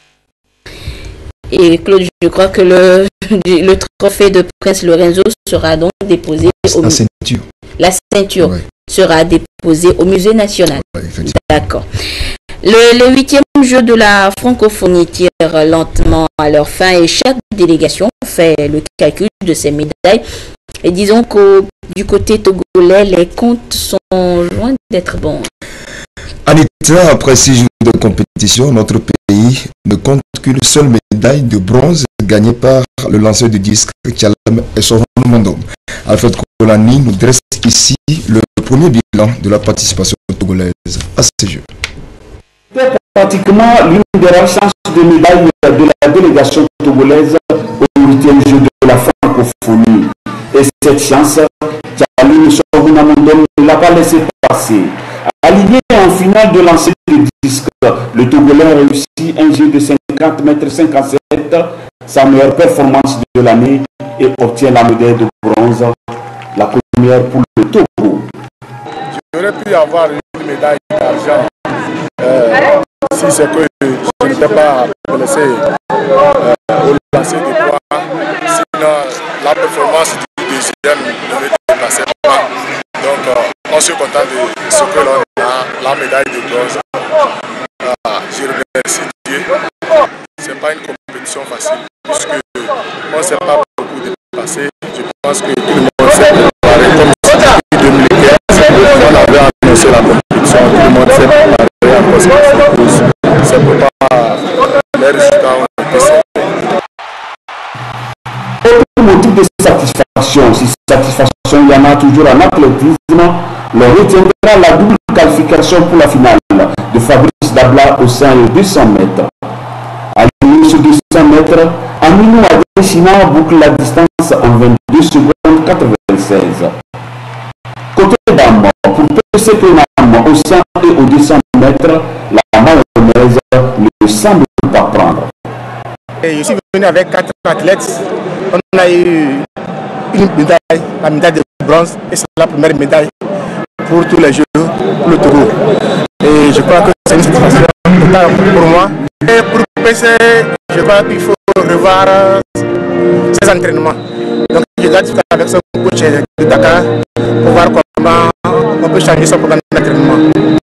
Et Claude, je crois que le, le trophée de Prince Lorenzo sera donc déposé au La ceinture. La ceinture sera déposée au musée national. D'accord. Le, huitième jeu de la francophonie tire lentement à leur fin et chaque délégation fait le calcul de ses médailles. Et disons que du côté togolais, les comptes sont loin d'être bons. Anita, après six jours de compétition, notre pays ne compte qu'une seule médaille de bronze gagnée par le lanceur de disque Tchalem et son Mondom. Alfred Kolani nous dresse ici le premier bilan de la participation togolaise à ces Jeux. C'est pratiquement l'une des chances de médaille de la délégation togolaise au 8e jeu de la francophonie. Et cette chance, Tchaline Sorunamondom ne l'a pas laissé passer. Aligné en finale de lancer de disque, le Togolais a réussi un jeu de 50 mètres 57, sa meilleure performance de l'année, et obtient la médaille de bronze, la première pour le Togo. Avoir une médaille d'argent euh, si c'est que je n'étais pas blessé euh, au lancer de poids. Sinon, la performance du deuxième ne dépassait pas. Donc, euh, on se content de ce que l'on a, la médaille de bronze. Ah, je remercie Dieu. Ce pas une compétition facile, puisque on ne s'est pas beaucoup dépassé. Je pense que satisfaction, il y en a toujours en athlétisme, le retiendra la double qualification pour la finale de Fabrice Dabla au sein de 200 mètres. Aligné sur 200 mètres, Aminou Adesina boucle la distance en 22 secondes 96. Côté dames, pour PCP au 100 et au 200 mètres, la main gabonaise ne semble pas prendre. Et je suis venu avec quatre athlètes. On a eu médaille, la médaille de bronze, et c'est la première médaille pour tous les Jeux, pour le Togo. Et je crois que c'est une satisfaction pour moi. Et pour PC, je crois qu'il faut revoir ses entraînements. Donc je garde avec son coach de Dakar pour voir comment on peut changer son programme d'entraînement.